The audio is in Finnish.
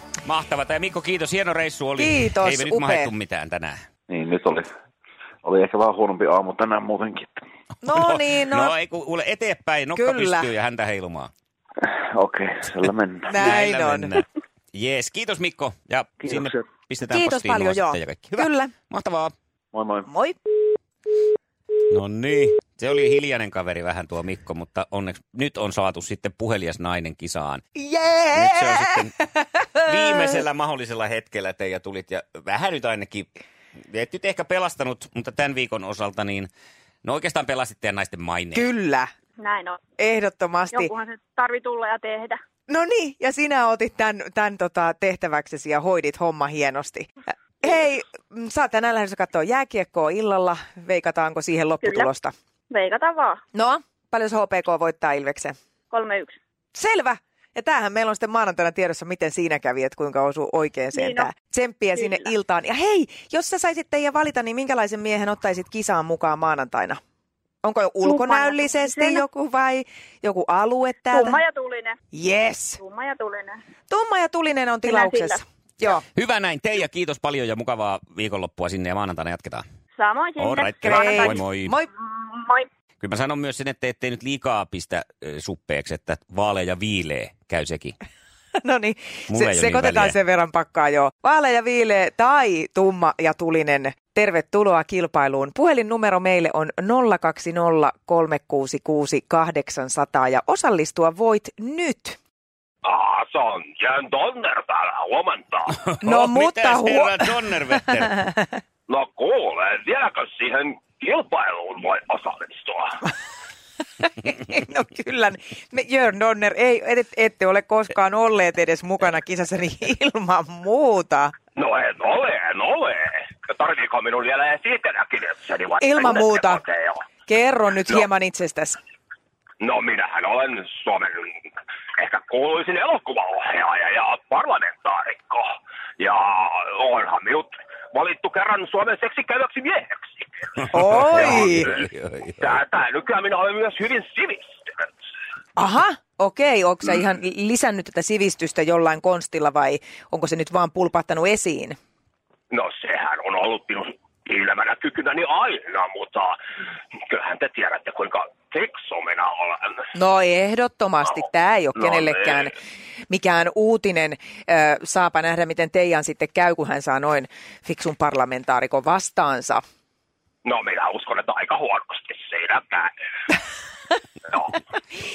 Mahtavaa. Ja Mikko, kiitos. Hieno reissu oli. Kiitos, Ei me nyt upea. mahdettu mitään tänään. Niin, nyt oli, oli ehkä vähän huonompi aamu tänään muutenkin. No niin, no, No ei kun, kuule eteenpäin, nokka Kyllä. pystyy ja häntä heilumaan. Okei, okay, sillä mennään. näin Näillä on. mennään. Jees, kiitos Mikko. Ja Kiitoksia. sinne pistetään Kiitos postiin paljon, nuo joo. sitten ja kaikki. Hyvä. Kyllä. Mahtavaa. Moi moi. Moi. No niin. Se oli hiljainen kaveri vähän tuo Mikko, mutta onneksi nyt on saatu sitten puhelias nainen kisaan. Jee! Nyt se on sitten viimeisellä mahdollisella hetkellä teidän tulit ja vähän nyt ainakin, et nyt ehkä pelastanut, mutta tämän viikon osalta niin, no oikeastaan pelastitte teidän naisten maineen. Kyllä, Näin on. ehdottomasti. Jokuhan se tarvii tulla ja tehdä. No niin, ja sinä otit tämän, tämän tota, tehtäväksesi ja hoidit homma hienosti. Ä, Hei, mm, sä oot tänään lähdössä katsoa jääkiekkoa illalla. Veikataanko siihen lopputulosta? Veikata vaan. No, paljon HPK voittaa Ilveksen? 3-1. Selvä! Ja tämähän meillä on sitten maanantaina tiedossa, miten siinä kävi, että kuinka osuu oikein sen Niin tää. on. Tsemppiä sinne Kyllä. iltaan. Ja hei, jos sä saisit teidän valita, niin minkälaisen miehen ottaisit kisaan mukaan maanantaina? Onko jo ulkonäöllisesti Tumma. joku vai joku alue täältä? Tumma ja tulinen. Yes. Tumma ja tulinen. Tumma ja tulinen on Kyllä, tilauksessa. Joo. Hyvä näin, Teija, kiitos paljon ja mukavaa viikonloppua sinne ja maanantaina jatketaan. Samoin sinne. All right, Maanantai. moi moi. Moi. Moi. Kyllä mä sanon myös sen, että ettei nyt liikaa pistä ö, suppeeksi, että vaaleja viilee käy sekin. No niin, Mulla ei se, ole se niin kotetaan väliä. sen verran pakkaa joo. Vaale ja viile tai tumma ja tulinen. Tervetuloa kilpailuun. Puhelinnumero meille on 020 366 800 ja osallistua voit nyt. Ah, se on Jan Donner täällä, huomenta. No Oh, mutta mitäs, huo... herra Donnerwetter? No kuule, vieläkö siihen kilpailuun voi osallistua? no kyllä, me, Jörn Donner, ei, et, ette ole koskaan olleet edes mukana kisassa, niin ilman muuta. No en ole, en ole. Tarviiko minun vielä esitelläkin itseni? vai- Ilman muuta. Okei, joo. Kerro nyt No. hieman itsestäsi. No minähän olen Suomen ehkä kuuluisin elokuvaohjaaja ja parlamentaarikko. Ja onhan minut valittu kerran Suomen seksikäyväksi mieheksi. Oi! Tää, tää nykyään minä olen myös hyvin sivistynyt. Aha, okei. Onko sä ihan lisännyt tätä sivistystä jollain konstilla vai onko se nyt vaan pulpahtanut esiin? No sehän on ollut minun ilmänä kykynäni aina, mutta kyllähän te tiedätte kuinka fiksu minä olen. No ehdottomasti. Tämä ei ole No kenellekään mikään uutinen. Ö, Saapa nähdä, miten Teijan sitten käy, kun hän saa noin fiksun parlamentaarikon vastaansa. No minä uskon, että aika huonosti siinä käy. No,